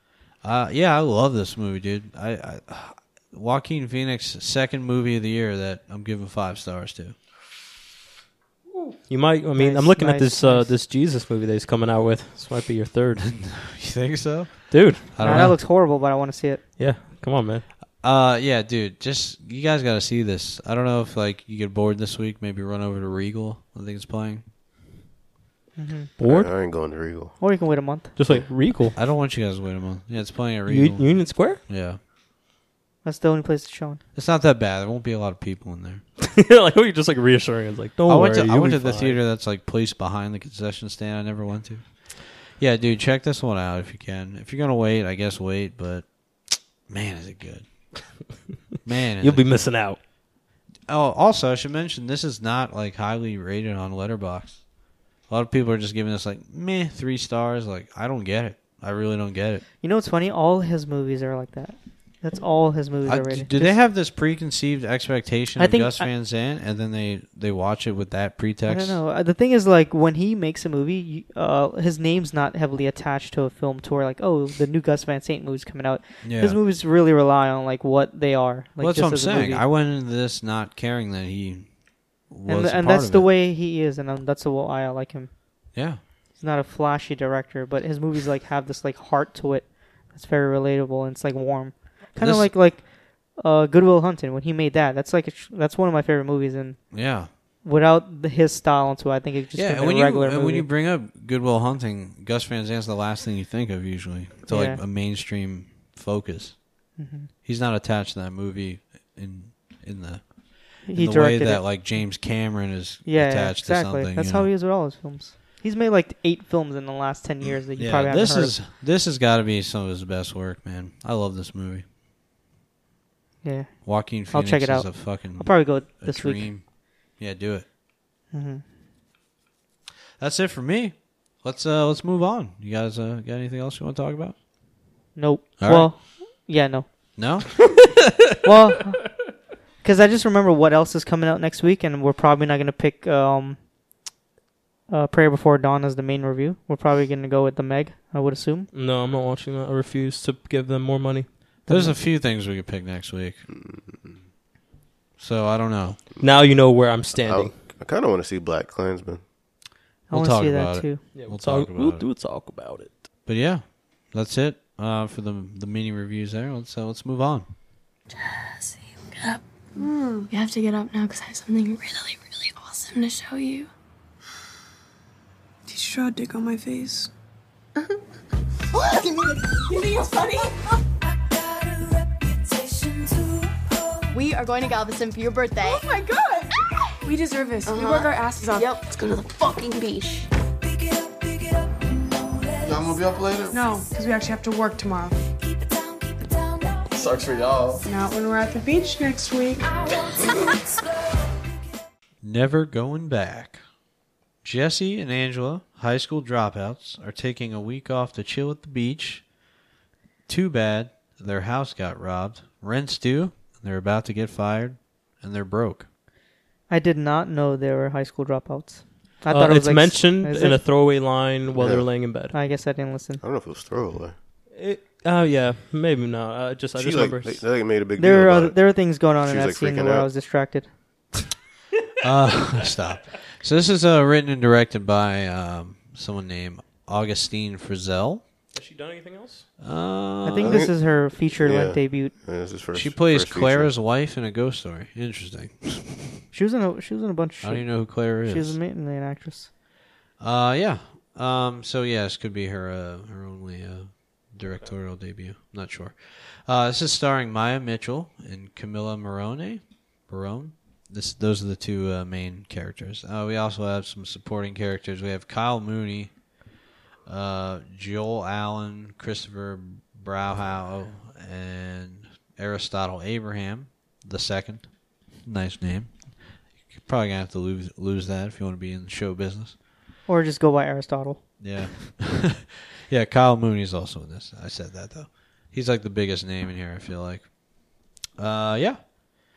Uh, yeah, I love this movie, dude. I, I Joaquin Phoenix second movie of the year that I'm giving five stars to. You might. I mean, Nice, I'm looking at nice, this uh, nice. this Jesus movie that he's coming out with. This might be your third, You think so? dude. I Nah, don't that know. looks horrible, but I want to see it. Yeah, come on, man. uh, yeah, dude. Just you guys got to see this. I don't know if like you get bored this week, maybe run over to Regal. I think it's playing. hmm Uh, Bored. I ain't going to Regal. Or you can wait a month. Just like Regal. I don't want you guys to wait a month. Yeah, it's playing at U- Regal. Union Square. yeah, That's the only place it's showing. it's not that bad. There won't be a lot of people in there. like you're just like reassuring. It's like don't I worry. went to I you'll went be to the fine. theater that's like placed behind the concession stand. I never went to. Yeah, dude, check this one out if you can. If you're gonna wait, I guess wait. But man, is it good? Man, is You'll it- be missing out. Oh, also, I should mention this is not like highly rated on Letterbox. A lot of people are just giving this like meh three stars. Like I don't get it. I really don't get it. You know what's funny? All his movies are like that. That's all his movies I- are do rated. do they have this preconceived expectation I of think- Gus I- Van Sant, and then they they watch it with that I pretext? don't know. Uh, The thing is, like, when he makes a movie, you- uh, his name's not heavily attached to a film tour. Like, oh, the new Gus Van Sant movie's coming out. Yeah. His movies really rely on like what they are. Like, well, that's just what I'm as a saying. movie. I went into this not caring that he was and a th- and part that's of the it. way he is, and um, that's the way I like him. Yeah, He's not a flashy director, but his movies like have this like heart to it that's very relatable and it's like warm, kind of This- like like uh, Goodwill Hunting when he made that. That's like a tr- that's one of my favorite movies, and yeah, without the, his style into it, I think it just yeah. yeah, And a when you regular and movie. when you bring up Goodwill Hunting, Gus Van Sant's the last thing you think of usually. To like Yeah. Mm-hmm. a mainstream focus. He's not attached to that movie in in the in he the way directed that it. like James Cameron is yeah, yeah, attached to exactly. something. That's you how know? Mm, he is with all his films. He's made like eight films in the last ten years that you probably Yeah, haven't this heard. is this has got to be some of his best work, man. I love this movie. yeah, Joaquin Phoenix I'll check it is out. a fucking I'll probably go a this week. dream. Yeah, do it. hmm That's it for me. Let's uh let's move on. You guys uh, got anything else you want to talk about? Nope. All right. well, yeah, no. No. well, because I just remember what else is coming out next week, and we're probably not going to pick um, uh, Prayer Before Dawn as the main review. We're probably going to go with the Meg, I would assume. No, I'm not watching that. I refuse to give them more money. There's a few things we could pick next week. So I don't know. Now you know where I'm I, standing. Oh, I kind of want to see Black Klansman. I We'll want to talk see about that it. too. Yeah, we'll talk about we'll, it. we'll talk about it. But yeah, that's it uh, for the the mini reviews there. Let's uh, let's move on. You have to get up now because I have something really, really awesome to show you. Did you draw a dick on my face? We are going to Galveston for your birthday. Oh my god! We deserve this. We work our asses off. Yep, let's go to the fucking beach. Y'all gonna be up later? No, because Oh, we actually have to work tomorrow. Sucks for y'all. Not when we're at the beach next week. Never going back. Jesse and Angela, high school dropouts, are taking a week off to chill at the beach. Too bad their house got robbed, rent's due, and they're about to get fired, and they're broke. I did not know there were high school dropouts. I Uh, thought it was it's like, mentioned is in a it? throwaway line while they're Yeah. laying in bed. I guess I didn't listen. I don't know if it was throwaway. It, oh yeah, maybe not. I just I She, just like, remember. they, they like, made a big There deal were about other, it. there were things going on She in was, that like, scene freaking where I out. was distracted. Uh, stop. So this is uh, written and directed by um, someone named Augustine Frizzell. Has she done anything else? Uh, I think I this think- is her feature length yeah. debut. Yeah, this is first- she plays first feature. Clara's wife in a ghost story. Interesting. She was in a she was in a bunch I of don't shit. even know who Clara is. She was a main, main actress. Uh, yeah. Um, so yeah, this could be her uh, her only uh, directorial debut. I'm not sure. Uh, this is starring Maya Mitchell and Camilla Morone. Barone. This those are the two uh, main characters. Uh, we also have some supporting characters. We have Kyle Mooney, uh, Joel Allen, Christopher Browhow, and Aristotle Abraham the second. Nice name. You're probably gonna have to lose lose that if you want to be in the show business. Or just go by Aristotle. Yeah. yeah, Kyle Mooney's also in this. I said that though. He's like the biggest name in here, I feel like. Uh yeah.